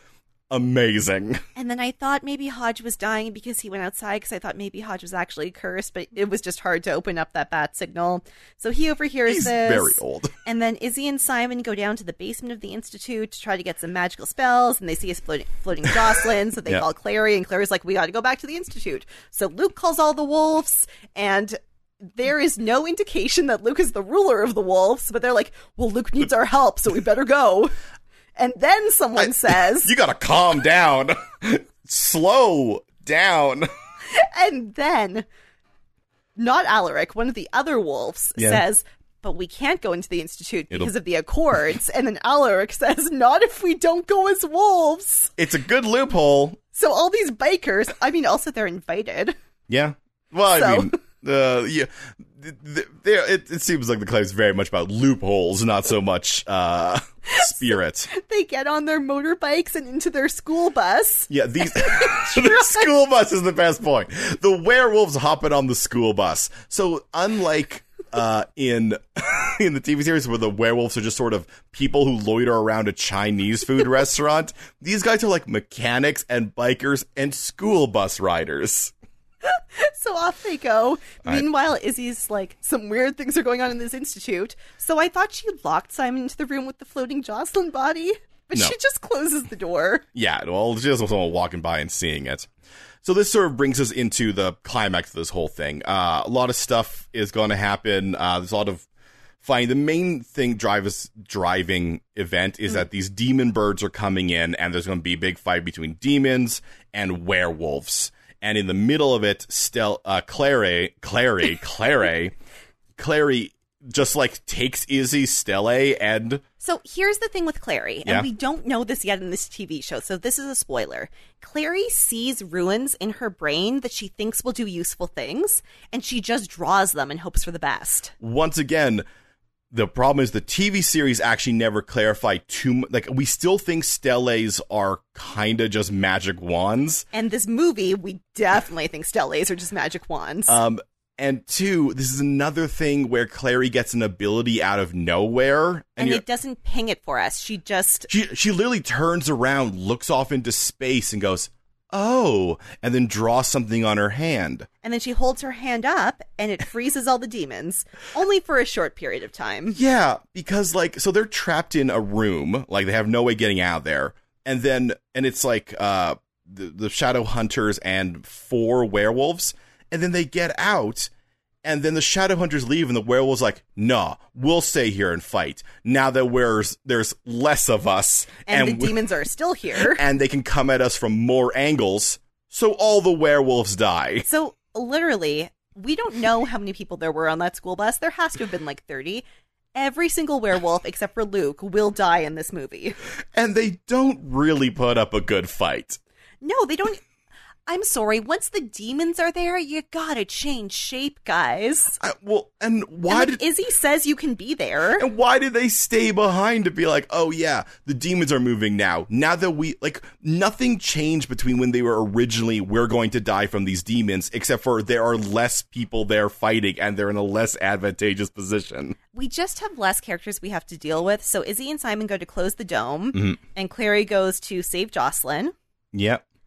amazing. And then I thought maybe Hodge was dying because he went outside because I thought maybe Hodge was actually cursed, but it was just hard to open up that bat signal. So he overhears He's this. very old. And then Izzy and Simon go down to the basement of the institute to try to get some magical spells, and they see us floating, floating Jocelyn, so they Yeah. call Clary, and Clary's like, "We got to go back to the institute." So Luke calls all the wolves, and there is no indication that Luke is the ruler of the wolves, but they're like, "Well, Luke needs our help, so we better go." And then someone says, You gotta calm down. Slow down. And then, not Alaric, one of the other wolves Yeah. says, but we can't go into the institute It'll- because of the accords. and then Alaric says, not if we don't go as wolves. It's a good loophole. So all these bikers, I mean, also they're invited. Yeah. Well, I So- mean, uh, yeah, th- th- there- it, it seems like the claim's very much about loopholes, not so much uh, spirit. They get on their motorbikes and into their school bus. Yeah, these the school bus is the best point. The werewolves hopping on the school bus. So unlike uh, in in the TV series where the werewolves are just sort of people who loiter around a Chinese food restaurant, these guys are like mechanics and bikers and school bus riders. So off they go. All right. Meanwhile, Izzy's like, some weird things are going on in this institute. So I thought she locked Simon into the room with the floating Jocelyn body, but No. she just closes the door. Yeah, well, it's just someone walking by and seeing it. So this sort of brings us into the climax of this whole thing. Uh, a lot of stuff is going to happen. Uh, there's a lot of fighting. The main thing drive us driving event is that these demon birds are coming in, and there's going to be a big fight between demons and werewolves. And in the middle of it, Stel, uh, Clary, Clary, Clary, Clary just like takes Izzy, Stelle, and So here's the thing with Clary, and Yeah. we don't know this yet in this TV show, so this is a spoiler. Clary sees ruins in her brain that she thinks will do useful things, and she just draws them and hopes for the best. once again, the problem is the TV series actually never clarified too much. Like, we still think steles are kind of just magic wands. And this movie, we definitely think steles are just magic wands. Um, and two, this is another thing where Clary gets an ability out of nowhere. and you- it doesn't ping it for us. She just she, she literally turns around, looks off into space, and goes, Oh, and then draws something on her hand. and then she holds her hand up and it freezes all the demons. Only for a short period of time. Yeah, because like so they're trapped in a room, like they have no way getting out of there. And then and it's like uh the, the shadow hunters and four werewolves, and then they get out and then the shadow hunters leave and the werewolves like, "Nah, we'll stay here and fight. Now that where's there's less of us And, the we- demons are still here. and they can come at us from more angles." So all the werewolves die. So literally, we don't know how many people there were on that school bus. There has to have been like 30. Every single werewolf except for Luke will die in this movie. And they don't really put up a good fight. No, they don't e-, I'm sorry, once the demons are there, you got to change shape, guys. I, well, and And, why like, did Izzy says you can be there. And why did they stay behind to be like, oh yeah, the demons are moving now? Now that we like nothing changed between when they were originally we're going to die from these demons, except for there are less people there fighting and they're in a less advantageous position. We just have less characters we have to deal with. So Izzy and Simon go to close the dome Mm-hmm. and Clary goes to save Jocelyn. Yep.